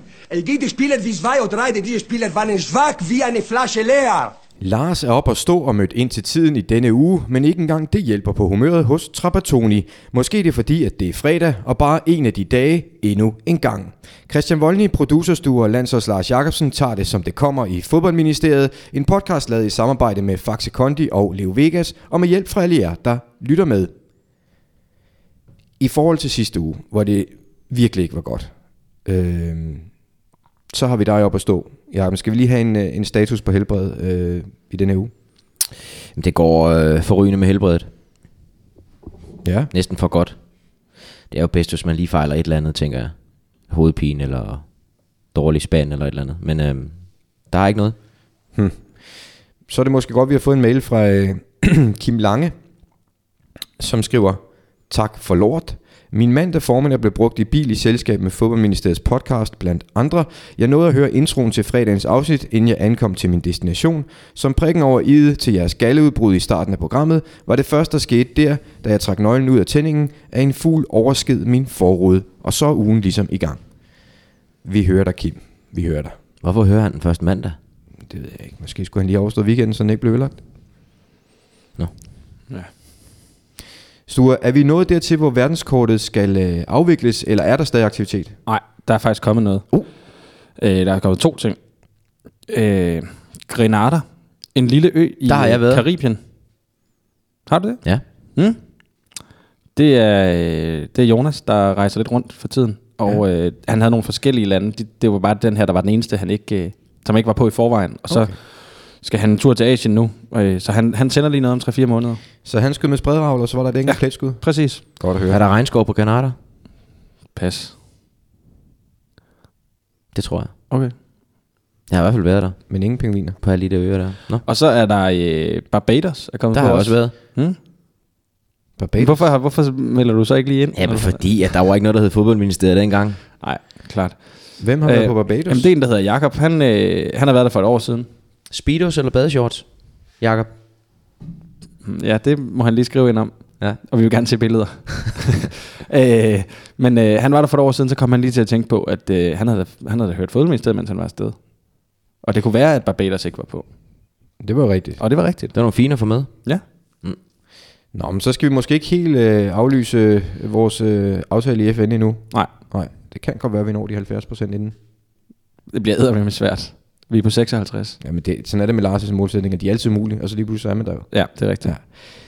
Es gibt Spieler wie zwei oder drei, diese Spieler waren schwach wie eine Flasche leer. Lars er op at stå og mødt ind til tiden i denne uge, men ikke engang det hjælper på humøret hos Trapattoni. Måske er det fordi, at det er fredag og bare en af de dage endnu en gang. Christian Voldny, producerstue og landsholds Lars Jacobsen tager det, som det kommer i Fodboldministeriet. En podcast lavet i samarbejde med Faxe Kondi og Leo Vegas og med hjælp fra alle jer, der lytter med. I forhold til sidste uge, hvor det virkelig ikke var godt, øh, så har vi dig op at stå. Ja, men skal vi lige have en, øh, en status på helbred øh, i denne her uge? Jamen, Det går øh, forrygende med helbredet. Ja. Næsten for godt. Det er jo bedst, hvis man lige fejler et eller andet, tænker jeg. Hovedpine eller dårlig spand eller et eller andet. Men øh, der er ikke noget. Så er det måske godt, at vi har fået en mail fra øh, Kim Lange, som skriver, tak for lort. Min mandag formiddag blev brugt i bil i selskab med Fodboldministeriets podcast blandt andre. Jeg nåede at høre introen til fredagens afsnit, inden jeg ankom til min destination. Som prikken over i'et til jeres galleudbrud i starten af programmet, var det første, der skete der, da jeg trak nøglen ud af tændingen, at en fugl oversked min forrude, og så er ugen ligesom i gang. Vi hører dig, Kim. Vi hører dig. Hvorfor hører han den første mandag? Det ved jeg ikke. Måske skulle han lige overstå weekenden, så den ikke blev ødelagt. Nå. Ja. Sture, er vi nået dertil, hvor verdenskortet skal øh, afvikles, eller er der stadig aktivitet? Nej, der er faktisk kommet noget. Uh. Øh, der er kommet to ting. Øh, Grenada, en lille ø i Der har jeg øh, været. Hmm? Karibien. Har du det? Ja. Mm. Det, er, øh, det er Jonas, der rejser lidt rundt for tiden. Og ja. øh, han havde nogle forskellige lande. Det, det var bare den her, der var den eneste, han ikke, øh, som ikke var på i forvejen. Og så okay. skal han en tur til Asien nu. Øh, så han, han sender lige noget om 3-4 måneder. Så han skød med spredravl, og så var der et enkelt ja. pletskud. Præcis. Godt at høre. Er der regnskov på Granada? Pas. Det tror jeg. Okay. Jeg har i hvert fald været der. Men ingen pingviner. På alle de der øer der. Nå. Og så er der øh, Barbados. Er kommet Der på har jeg også været. Mm? Barbados. Hvorfor, har- hvorfor melder du så ikke lige ind? Jamen fordi, at der var ikke noget, der hed fodboldministeriet dengang. Nej, klart. Hvem har været Øh, på Barbados? Jamen, det er en, der hedder Jakob. Han, øh, han har været der for et år siden. Speedos eller badeshorts? Jakob. Mm, Ja, det må han lige skrive ind om. Ja. Og vi vil gerne se billeder. øh, men øh, han var der for et år siden, så kom han lige til at tænke på, at øh, han, havde, han havde da hørt fodboldministeriet, mens han var afsted. Og det kunne være, at Barbados ikke var på. det var jo rigtigt. Og det var rigtigt. Det var nogle fine at få med. Ja. Nå, men så skal vi måske ikke helt øh, aflyse vores øh, aftale i FN endnu. Nej, Nej, det kan godt være, at vi når de 70 procent inden. det bliver eddermame svært. Vi er på 56. Jamen, det, sådan er det med Lars' målsætninger. De er altid mulige, og så lige pludselig er man der jo. Ja, det er rigtigt.